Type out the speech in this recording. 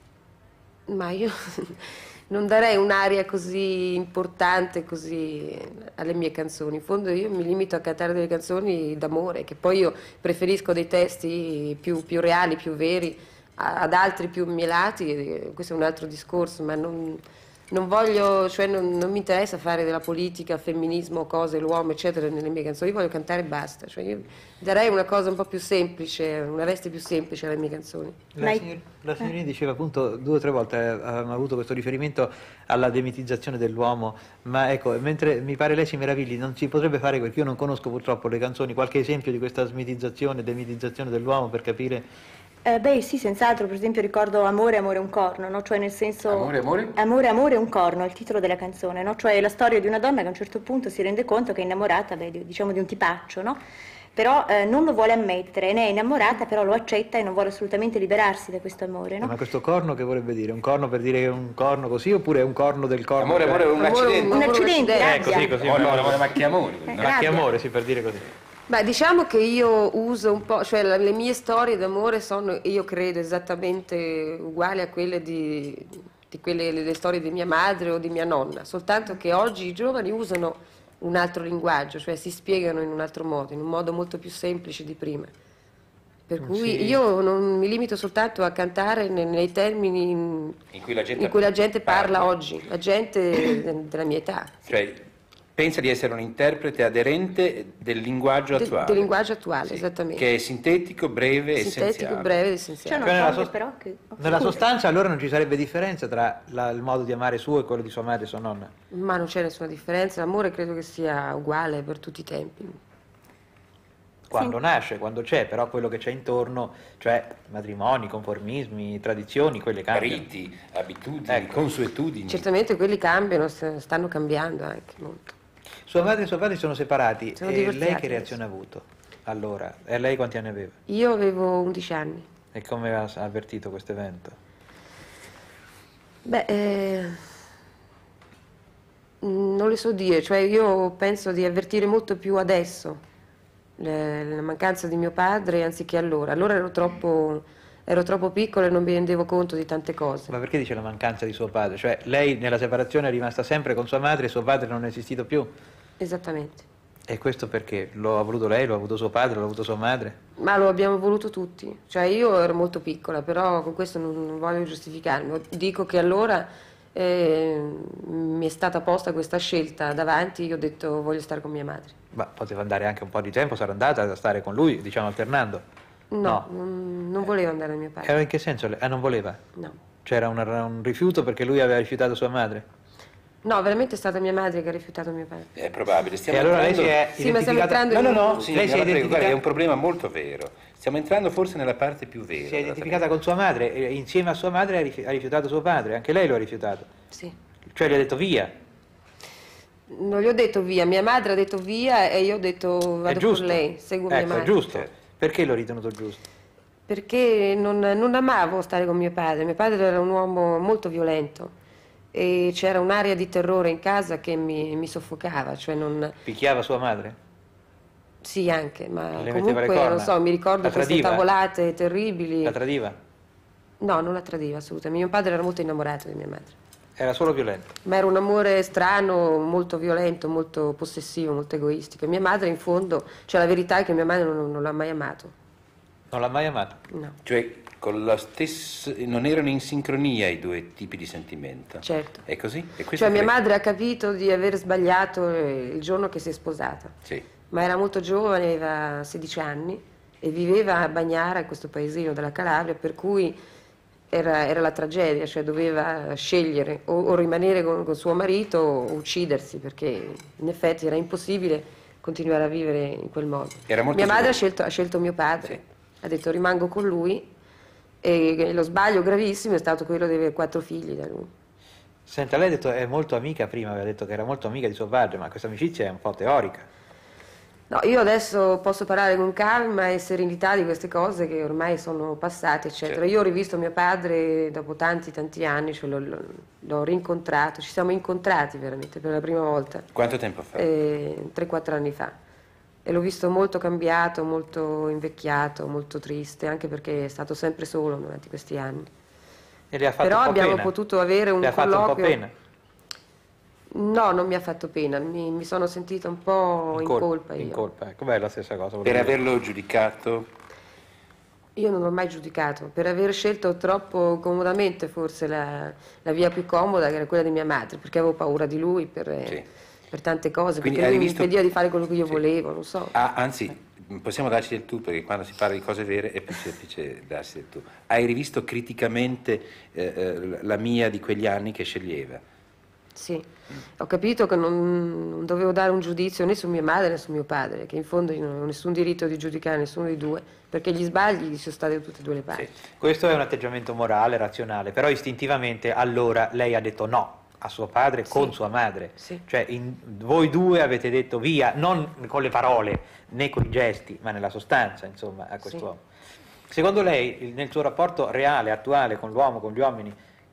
Ma io non darei un'aria così importante così alle mie canzoni. In fondo io mi limito a cantare delle canzoni d'amore, che poi io preferisco dei testi più, più reali, più veri, ad altri più mielati, questo è un altro discorso, ma non, non voglio, cioè non, non mi interessa fare della politica, femminismo, cose, l'uomo, eccetera, nelle mie canzoni, io voglio cantare e basta. Cioè io darei una cosa un po' più semplice, una veste più semplice alle mie canzoni. La, signor- la signorina diceva appunto due o tre volte, eh, abbiamo avuto questo riferimento alla demitizzazione dell'uomo, ma ecco, mentre mi pare lei si meravigli, non si potrebbe fare, perché io non conosco purtroppo le canzoni, qualche esempio di questa smitizzazione, demitizzazione dell'uomo per capire... Eh, beh sì, senz'altro, per esempio ricordo Amore, amore un corno, no? Cioè nel senso... Amore, amore? Amore, amore un corno, è il titolo della canzone, no? Cioè la storia di una donna che a un certo punto si rende conto che è innamorata, beh, di- diciamo, di un tipaccio, no? Però eh, non lo vuole ammettere, ne è innamorata, però lo accetta e non vuole assolutamente liberarsi da questo amore, no? Ma questo corno che vorrebbe dire? Un corno per dire che è un corno così oppure è un corno del corno? Amore, amore, un accidente. Un accidente, accidente. Eh, così, così. Amore, amore, amore, ma che amore. Eh, Ma che rabbia. amore, sì, per dire così. Beh, diciamo che io uso un po', cioè la- le mie storie d'amore sono, io credo, esattamente uguali a quelle di, di quelle, le storie di mia madre o di mia nonna, soltanto che oggi i giovani usano un altro linguaggio, cioè si spiegano in un altro modo, in un modo molto più semplice di prima. Per cui Sì. io non mi limito soltanto a cantare ne- nei termini in, In cui la gente, cui la gente parla oggi, la gente della mia età. Cioè, pensa di essere un interprete aderente del linguaggio Del- attuale. del linguaggio attuale, Sì, esattamente. Che è sintetico, breve e Sintetico, essenziale. breve ed Cioè essenziale. non Cioè, nella so sost- però che... Nella sostanza allora non ci sarebbe differenza tra la- il modo di amare suo e quello di sua madre e sua nonna? Ma non c'è nessuna differenza, l'amore credo che sia uguale per tutti i tempi. Quando nasce, quando c'è, però quello che c'è intorno, cioè matrimoni, conformismi, tradizioni, quelle cambiano. Riti, abitudini, Ecco. consuetudini. Certamente quelli cambiano, st- stanno cambiando anche molto. Sua madre e suo padre sono separati Sono e lei che reazione ha avuto? Allora, e lei quanti anni aveva? Io avevo 11 anni. E come ha avvertito questo evento? Beh, eh, non le so dire, cioè io penso di avvertire molto più adesso la mancanza di mio padre anziché allora. Allora ero troppo, ero troppo piccola e non mi rendevo conto di tante cose. Ma perché dice la mancanza di suo padre? Cioè lei nella separazione è rimasta sempre con sua madre e suo padre non è esistito più? Esattamente. E questo perché? Lo ha voluto lei, lo ha avuto suo padre, lo ha avuto sua madre? Ma lo abbiamo voluto tutti, cioè io ero molto piccola, però con questo non, non voglio giustificarmi, dico che allora eh, mi è stata posta questa scelta davanti, io ho detto voglio stare con mia madre. Ma poteva andare anche un po' di tempo, sarà andata a stare con lui, diciamo alternando. No, non, non voleva andare da mio padre. Era in che senso? Ah, non voleva? No. C'era un, un rifiuto perché lui aveva rifiutato sua madre? No, veramente è stata mia madre che ha rifiutato mio padre. È probabile. Stiamo e allora lei entrando... si è Sì, ma stiamo identificata- entrando No, no, no, sì, Lei si è guarda, identificata- guarda, è un problema molto vero. Stiamo entrando forse nella parte più vera. Si è identificata con sua madre e insieme a sua madre ha rifi- ha rifiutato suo padre, anche lei lo ha rifiutato. Sì. Cioè le ha detto via. Non gli ho detto via, mia madre ha detto via e io ho detto vado con lei, seguo ecco, mia madre. è giusto. Perché l'ho ritenuto giusto? Perché non, non amavo stare con mio padre, mio padre era un uomo molto violento e c'era un'aria di terrore in casa che mi, mi soffocava, cioè non... Picchiava sua madre? Sì, anche, ma Le comunque non so, mi ricordo queste tavolate terribili. La tradiva? No, non la tradiva assolutamente. Mio padre era molto innamorato di mia madre. Era solo violento. Ma era un amore strano, molto violento, molto possessivo, molto egoistico. E mia madre, in fondo, cioè la verità è che mia madre non, non l'ha mai amato. Non l'ha mai amato. No, Cioè, con la stessa... non erano in sincronia i due tipi di sentimento. certo. È così? Questo Cioè mia madre ha capito di aver sbagliato eh, il giorno che si è sposata. Sì. Ma era molto giovane, aveva 16 anni e viveva a Bagnara, in questo paesino della Calabria, per cui era, era la tragedia, cioè doveva scegliere o, o rimanere con, con suo marito o uccidersi, perché in effetti era impossibile continuare a vivere in quel modo. Mia madre ha scelto, ha scelto mio padre, Sì. ha detto rimango con lui e lo sbaglio gravissimo è stato quello di avere quattro figli da lui. Senta, lei ha detto è molto amica prima, aveva detto che era molto amica di suo padre, ma questa amicizia è un po' teorica. No, io adesso posso parlare con calma e serenità di queste cose che ormai sono passate, eccetera. Certo. Io ho rivisto mio padre dopo tanti, tanti anni, cioè l'ho, rincontrato, ci siamo incontrati veramente per la prima volta, Quanto tempo fa? eh, 3-4 anni fa. E l'ho visto molto cambiato, molto invecchiato, molto triste, anche perché è stato sempre solo durante questi anni. E le ha fatto Però abbiamo pena. potuto avere un Le ha fatto un po' colloquio. pena. No, non mi ha fatto pena, mi, mi sono sentita un po' in, col- colpa io. In colpa, ecco, beh, è la stessa cosa. Per dire. averlo giudicato? Io non l'ho mai giudicato, per aver scelto troppo comodamente forse la, la via più comoda, che era quella di mia madre, perché avevo paura di lui per, Sì. per tante cose, Quindi perché hai lui visto- mi impediva di fare quello che io Sì. volevo, non so. Ah, anzi, possiamo darci del tu, perché quando si parla di cose vere è più semplice darsi del tu. Hai rivisto criticamente eh, eh, la mia di quegli anni che sceglieva? Sì, ho capito che non, non dovevo dare un giudizio né su mia madre né su mio padre, che in fondo io non ho nessun diritto di giudicare nessuno dei due, perché gli sbagli gli sono stati da tutte e due le parti. Questo è un atteggiamento morale, razionale, però istintivamente allora lei ha detto no a suo padre con Sì. sua madre. Sì. Cioè in- voi due avete detto via, non con le parole né con i gesti, ma nella sostanza, insomma, a quest'uomo. Secondo lei, nel suo rapporto reale, attuale con l'uomo, con gli uomini,